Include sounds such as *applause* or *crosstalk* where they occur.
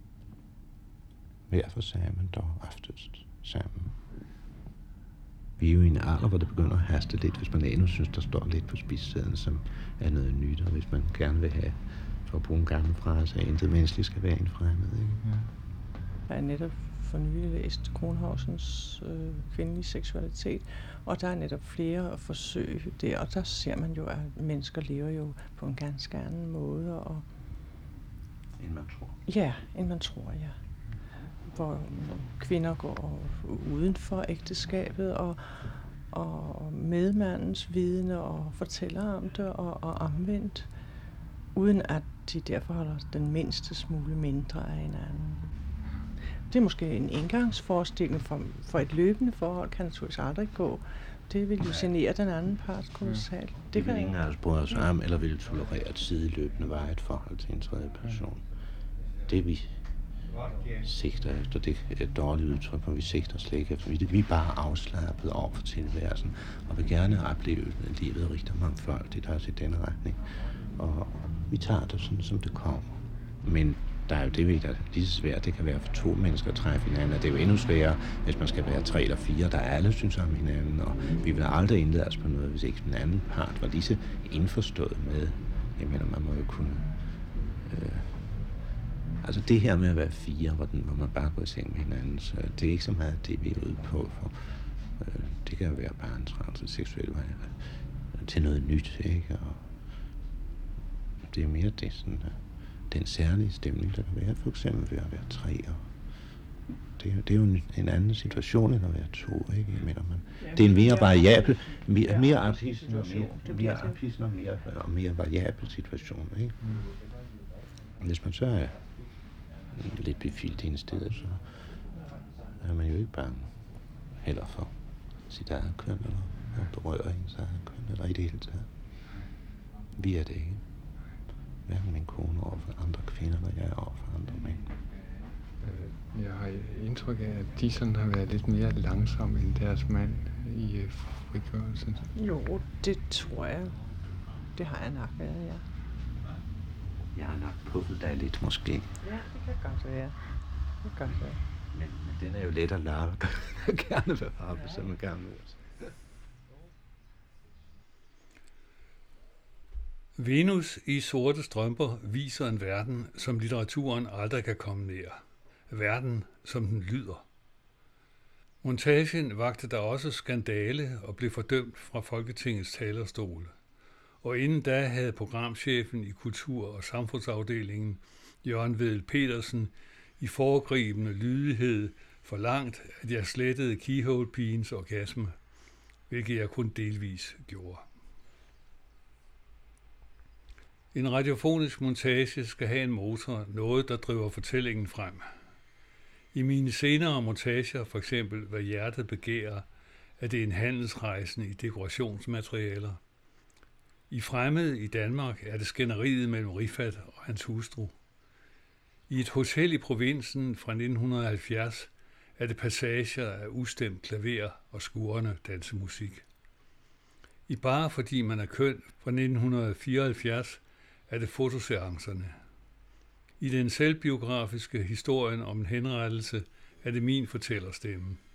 Hver for sig, men dog oftest sammen. Vi er jo i en alder, hvor det begynder at haste lidt, hvis man endnu synes, der står lidt på spidsæden, som er noget nyt, og hvis man gerne vil have, for at bruge en gammel frase, at intet menneskeligt skal være en fremmed. Ikke? Ja. Jeg er netop for nylig læst Kronhausens øh, kvindelige seksualitet, og der er netop flere forsøg der, og der ser man jo, at mennesker lever jo på en ganske anden måde. Og end man tror. Ja, end man tror, ja. Hvor kvinder går uden for ægteskabet, og, og medmandens vidne og fortæller om det, og, og omvendt, uden at de derfor holder den mindste smule mindre af hinanden. Det er måske en indgangsforestilling for, for et løbende forhold, kan naturligvis aldrig gå. Det vil jo genere den anden part kolossalt. Det, det kan ingen af os bryde os om, eller vil tolerere et sideløbende var et forhold til en tredje person. Det vi sigter efter, det er et dårligt udtryk, for vi sigter slet ikke efter. Vi er bare afslappet over for tilværelsen, og vil gerne opleve livet rigtig mangfoldigt, altså i denne retning. Og vi tager det sådan, som det kommer. Men der er jo det, der er lige så svært, det kan være for to mennesker at træffe hinanden, og det er jo endnu sværere, hvis man skal være tre eller fire, der alle synes om hinanden, og vi vil aldrig indlade os på noget, hvis ikke den anden part var lige så indforstået med, jeg mener, man må jo kunne, øh, altså det her med at være fire, hvor, den, hvor man bare går i seng med hinanden, så det er ikke så meget det, vi er ude på, for øh, det kan jo være bare en seksuel vej til noget nyt, ikke, og det er mere det sådan, øh, den særlige stemning, der kan være, for eksempel ved at være tre. Og det, er, det er jo en, en anden situation, end at være to, ikke? Mener man. Det er en mere variabel, mere, mere artisten og mere, mere og mere, og mere variabel situation, ikke? Mm. Hvis man så er lidt befilt en sted, så er man jo ikke bange heller for sit eget køn, eller at berøre ens eget køn, eller i det hele taget. Vi er det ikke hverken min kone over for andre kvinder, eller jeg er over for andre mænd. Øh, jeg har indtryk af, at de sådan har været lidt mere langsomme end deres mand i øh, frigørelsen. Jo, det tror jeg. Det har jeg nok været, ja. Jeg har nok puffet dig lidt, måske. Ja, det kan godt være. Det kan godt være. Men, men den er jo let at lave. *laughs* gerne være oppe, så man gerne vil. Venus i sorte strømper viser en verden, som litteraturen aldrig kan komme nær. Verden, som den lyder. Montagen vagte der også skandale og blev fordømt fra Folketingets talerstol. Og inden da havde programchefen i Kultur- og Samfundsafdelingen, Jørgen Vedel Petersen, i foregribende lydighed forlangt, at jeg slettede Keyhole-pigens orgasme, hvilket jeg kun delvis gjorde. En radiofonisk montage skal have en motor, noget der driver fortællingen frem. I mine senere montager, for eksempel Hvad hjertet begærer, er det en handelsrejsen i dekorationsmaterialer. I Fremmed i Danmark er det skænderiet mellem Rifat og hans hustru. I et hotel i provinsen fra 1970 er det passager af ustemt klaver og skurende dansemusik. I Bare fordi man er køn fra 1974 er det fotoseancerne. I den selvbiografiske historien om en henrettelse er det min fortællerstemme,